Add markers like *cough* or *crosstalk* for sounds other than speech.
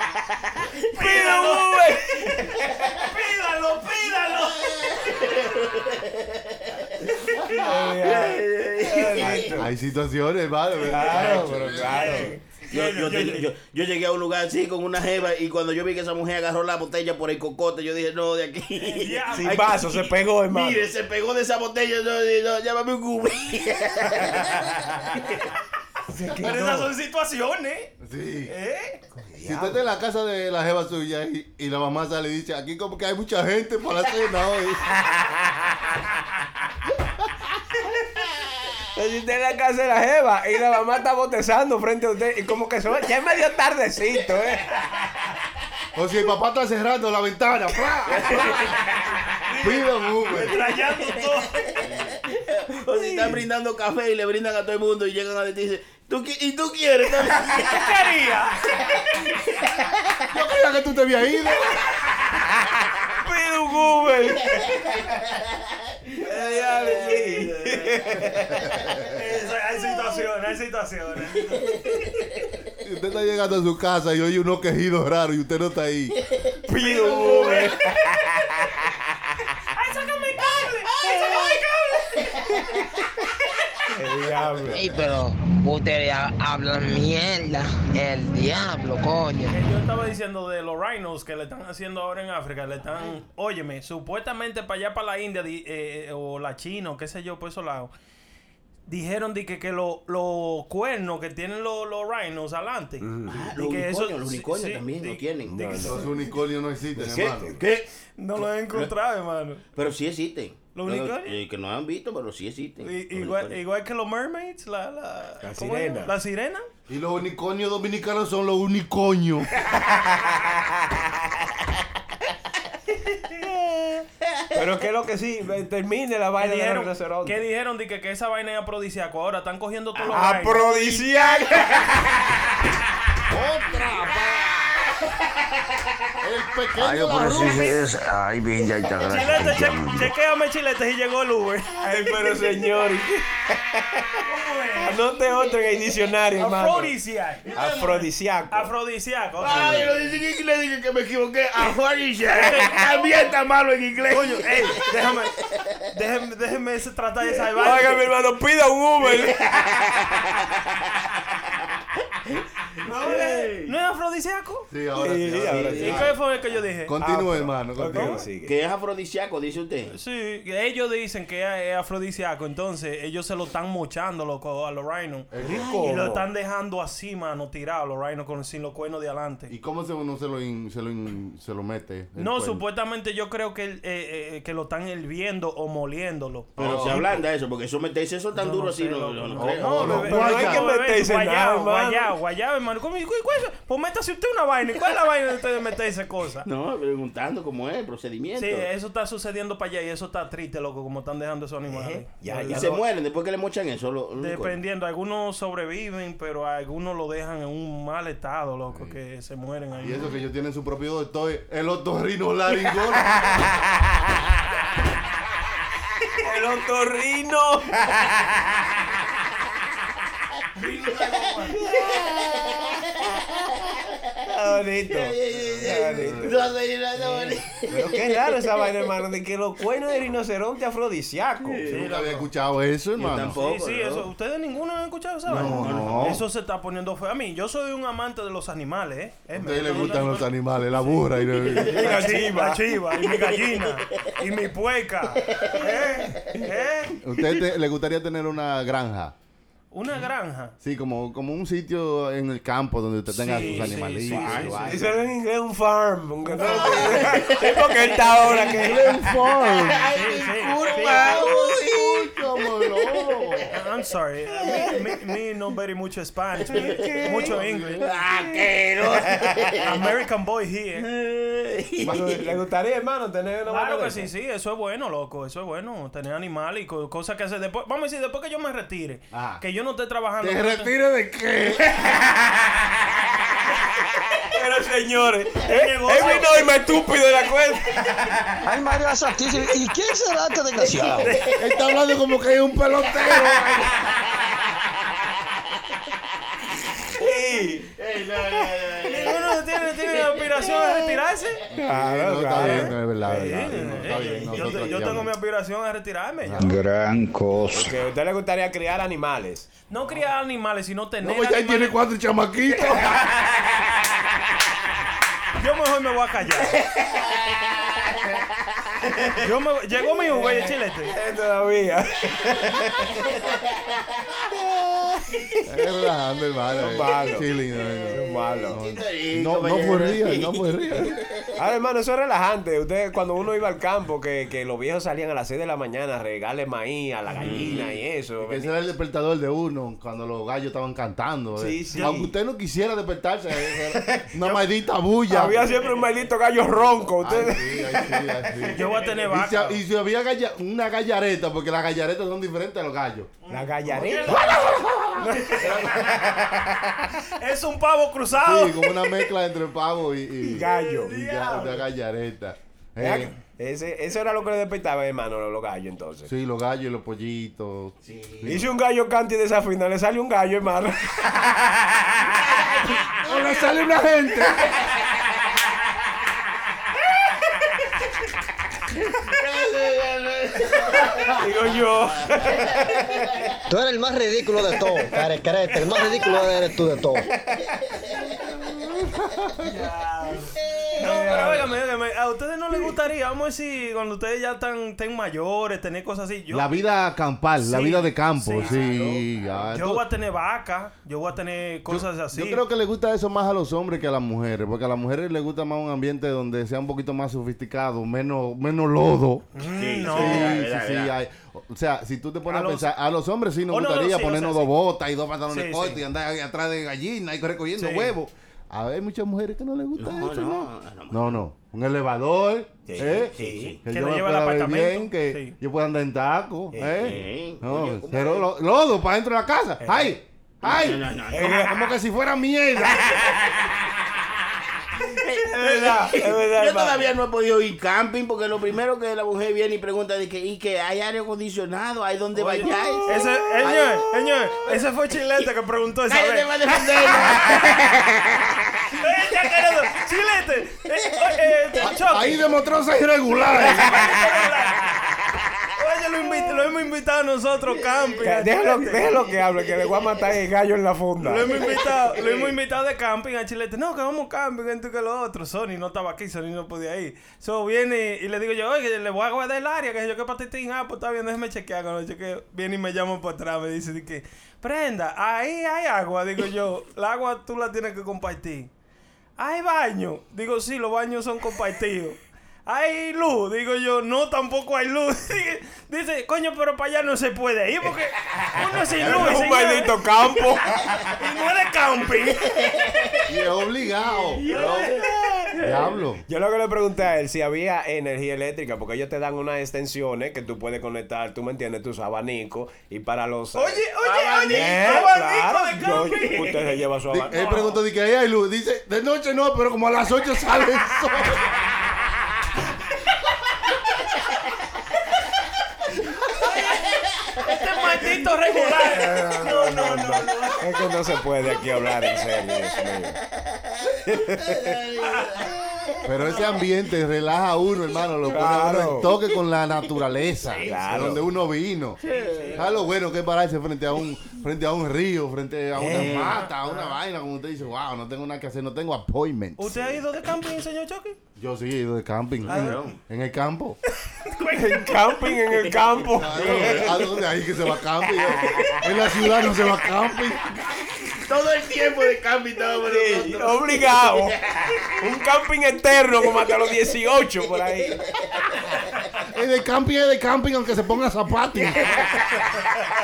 Pide un Uber. pídalo, pídalo. Hay situaciones, vale. Claro, pero claro. Yo, yo- yo- yo- yo llegué a un lugar así con una jeva y cuando yo vi que esa mujer agarró la botella por el cocote, yo dije, no, de aquí. Sin vaso, se pegó, hermano. Mire, se pegó de esa botella, no, no, llámame un *laughs* Uber. Pero esas son situaciones. Sí. ¿eh? Si usted está en la casa de la jeva suya y, y la mamá sale y dice, aquí como que hay mucha gente para la cena hoy. Entonces Pues usted en la casa de la Jeva y la mamá está botezando frente a usted. Y como que son, ya es medio tardecito, ¿eh? O si el papá está cerrando la ventana. Pida un Uber. Trayando Pues, todo. O Pues si están brindando café y le brindan a todo el mundo y llegan a ti y dicen, ¿Tú qui- ¿y tú quieres? también?" *laughs* ¿Qué haría? Yo creía que tú te habías ido. Pide un Uber. Ay, ay, sí. Eso, Hay situaciones, hay situaciones. Si usted está llegando a su casa y oye unos quejidos raros y usted no está ahí. Pide un *laughs* Uber. ¡Ay, sácame el cable! ¡Ay, sácame el cable! El diablo. Ey, pero ustedes ha- hablan mierda. El diablo, coño. Que Eh, Yo estaba diciendo de los rhinos que le están haciendo ahora en África, le están, óyeme, supuestamente para allá, para la India di- eh, eh, o la China o qué sé yo, por esos lados, dijeron de que, que lo- los cuernos que tienen los, los rhinos adelante. Ah, Di los que eso- unicornios, los sí, unicornios sí, también di- lo tienen. di que- Los unicornios no existen, hermano. ¿Qué? No lo he encontrado, hermano. Pero sí existen. ¿Los unicornios? Eh, que no han visto, pero sí existen. I- Igual, igual que los mermaids, la, la, ¿cómo es? sirena. La sirena. Y los unicornios dominicanos son los unicoños. Pero que lo que sí, ve- termine la ¿Qué vaina de los dijeron, rinocerontes. que dijeron de que, que esa vaina es afrodisíaco? Ahora están cogiendo Ah, todos los Ay, yo, pero sí, sí, es. Ay, bien, ya está. Chilete, Gracias. che- chequeame chilete y llegó el Uber. Ay, pero señor. Anote otro en el diccionario, hermano. Afrodisíaco. Afrodisíaco. Afrodisíaco. Ay, lo dice en inglés, dije que me equivoqué. Afrodisíaco. *laughs* También está malo en inglés. Coño, ey, déjame, déjeme, déjeme ese- tratar de salvar. Oiga, mi hermano, pida un *laughs* Uber. No, eh, ¿no es afrodisíaco? Sí, ahora sí, Sí, ahora ahora sí. sí. ¿Y qué fue que yo dije? Continúe, hermano. ¿Cómo? Continúe. Que es afrodisíaco, dice usted. Sí, ellos dicen que es afrodisíaco, entonces ellos se lo están mochando loco, a los rhinos. cómo? Y lo están dejando así, mano, tirado a los rhinos con, sin los cuernos de adelante. ¿Y cómo se, uno se lo, in- se lo, in- se lo mete? el No, cuerno? supuestamente yo creo que, eh, eh, que lo están hirviendo o moliéndolo. Pero se ablanda eso, porque eso meterse eso tan duro así, no, no, no creo. No, no, no, hay que meterse guayao, guayao, guayao, hermano. ¿Cómo- cu- cu- eso? Pues métase usted una vaina. ¿Y ¿Cuál es la vaina de usted de meterse cosas? No, preguntando cómo es el procedimiento. Sí, eso está sucediendo para allá y eso está triste, loco, como están dejando esos animales. Ya, Bueno, y ya se lo- mueren después que le mochan eso. lo- lo- Dependiendo, algunos sobreviven, pero algunos lo dejan en un mal estado, loco, que se mueren ahí. Y eso que ellos tienen su propio doctor, el *laughs* otorrinolaringólogo. El otorrino. Está bonito. Está bonito. No, señora, no, Pero qué raro esa vaina, hermano, de que los cuernos de rinoceronte afrodisíaco. Yo nunca había escuchado eso, hermano. sí, sí, eso. ¿Ustedes ninguno han escuchado esa No, vaina? no. Eso se está poniendo feo. A mí, yo soy un amante de los animales, ¿eh? Es A ustedes les me- gustan los animales, la burra y *laughs* La chiva, la chiva, y *laughs* mi gallina, y mi pueca. ¿Eh? ¿A usted te- le gustaría tener una granja? Una granja. Sí, como, como un sitio en el campo donde usted tenga Sí, sus sí, animalitos. sí, su sí, vaina. Eso era en inglés un farm. Un... es porque él está ahora que Un farm. Ay, disculpa, I'm sorry. Me, me, me no very mucho *laughs* Spanish. me- Mucho English. Ah, American boy here. ¿Le gustaría, hermano, tener una vaina Claro que de sí, esas? sí, eso es bueno, loco, eso es bueno, tener animales y co- cosas que hacer después, vamos a decir, después que yo me retire, que yo no esté trabajando. ¿Te que no *laughs* esté- retire de qué? Pero señores, él negocio. vino y más estúpido de la cuenta. Ay, María Santísima. ¿Y quién será este *laughs* desgraciado? Está hablando como que es un pelotero. Ninguno tiene, tiene la aspiración de retirarse. Claro, no, está claro. bien, no es verdad, Sí, verdad. No, está bien, yo- nosotros yo aquí tengo mi hablamos. aspiración a retirarme. ya. Gran cosa. Que a usted le gustaría criar animales. No criar animales, sino tener. No, pues ya animales. tiene cuatro chamaquitos. Yo mejor me voy a callar. Yo me- Llegó mi Uber, chilete. Eh, Todavía. Es relajando, hermano. eh. malo. Chilling, no, no. Malo. No, no fue real, no fue real. *laughs* Ahora, hermano, eso es relajante. Usted, cuando uno iba al campo, que, que los viejos salían a las 6 de la mañana a regarle maíz a la gallina y eso. Ese era el despertador de uno cuando los gallos estaban cantando. eh. Sí, sí. Aunque usted no quisiera despertarse, eh, era *laughs* una maldita bulla. Había siempre un maldito gallo ronco. Usted... Sí, ay, sí, ay, sí. *laughs* Yo voy a tener Y si, vaca. y si había galla- una gallareta, porque las gallaretas son diferentes a los gallos. La gallareta. *laughs* Es un pavo cruzado. Sí, como una mezcla entre pavo y, y- Ah. Y gallo. Y ga- una gallareta. Eh, Ese, eso era lo que le despertaba, hermano, los, los gallos entonces. sí, los gallos y los pollitos. Hice un gallo canti de esa final, le sale un gallo, hermano. Ahora sale una gente. Digo yo. Tú eres el más ridículo de todos, carecrete. El más ridículo eres tú de todos. No, Eh, pero óigame, óigame, a ustedes no les gustaría, vamos a decir, cuando ustedes ya están, estén mayores, tener cosas así. Yo, La vida campal, la Sí, vida de campo, sí, sí. ya, yo esto- voy a tener vaca, yo voy a tener cosas así. Yo creo que le gusta eso más a los hombres que a las mujeres, porque a las mujeres les gusta más un ambiente donde sea un poquito más sofisticado, menos, menos lodo. Sí, Mm, no. sí, verdad, sí, verdad, sí, verdad. hay- O sea, si tú te pones A a, los- pensar, a los hombres sí nos Oh, no, no, gustaría sí, o ponernos sea, dos botas y dos pantalones Sí, cortos sí. y andar ahí atrás de gallina y recogiendo Sí. huevos. A ver, hay muchas mujeres que no les gusta No, eso, no, ¿no? No, no. Un elevador, Sí, ¿eh? sí, sí. Que, Que yo lo me lleve al pueda ver apartamento, bien, que yo pueda andar en taco, ¿eh? sí. No, Oye, ¿cómo cero es? lo- lodo para dentro de la casa. ¡Ay! ¡Ay! No, no, no, no. Como- Como que si fuera mierda. *laughs* Es verdad, es verdad, Yo hermano. todavía no he podido ir camping porque lo primero que la mujer viene y pregunta es que, ¿y que hay aire acondicionado? ¿Hay donde vayáis? Ese, Ay, señor, señor, ese fue Chilete que preguntó esa Cállate, vez. *laughs* va a defender. Eh, ya, carajo, Chilete, eh, eh, eh, Chucky. Ahí demostró ser irregular. *laughs* Oye, lo, invit- lo hemos invitado a nosotros, camping. a Déjalo, Chilete. déjalo que hable, que le voy a matar el gallo en la funda. Lo hemos invitado, lo hemos invitado de camping a Chilete. No, que vamos camping, que esto y que lo otro. Sony no estaba aquí, Sony no podía ir. So viene y le digo yo, oye, le voy a guardar el área, que sé yo qué patitín. Ah, pues está bien, déjeme chequear. Cuando chequeo, viene y me llama para atrás, me dice de que, prenda, ahí hay agua. Digo yo, el agua tú la tienes que compartir. ¿Hay baño? Digo, sí, los baños son compartidos. ¿Hay luz? Digo yo, no, tampoco hay luz. *laughs* Dice, coño, pero para allá no se puede ir porque uno es *laughs* sin luz. Es un señor. maldito campo. *laughs* Y no es de camping. Y es obligado. Diablo. Yo lo que le pregunté a él si había energía eléctrica, porque ellos te dan unas extensiones que tú puedes conectar, tú me entiendes, tus abanicos y para los. *laughs* Oye, oye, oye, abanico Eh, claro, yo- Usted se lleva su Di- abanico. Él preguntó, di que ahí hay luz. Dice, de noche no, pero como a las 8 sale el sol. Este maldito *laughs* Eh, regular. No, no, no. Es que no se puede aquí hablar en serio, Dios mío. Pero ese ambiente relaja a uno, hermano. Lo pone a uno Claro. en toque con la naturaleza. Claro. Donde uno vino. ¿Sabes lo bueno que es pararse frente a un, frente a un río, frente a una Eh. mata, a una vaina? Como usted dice, wow, no tengo nada que hacer, no tengo appointment. ¿Usted ha ido de camping, señor Chucky? Yo sí he ido de camping. Claro. En el campo. *laughs* En camping, en el campo. *laughs* Claro, ¿A dónde hay que se va a camping? En la ciudad no se va a camping. Todo el tiempo de camping estaba por Sí, obligado. Un camping eterno como hasta los 18 por ahí. Es de camping, es de camping, aunque se ponga *laughs* zapatos.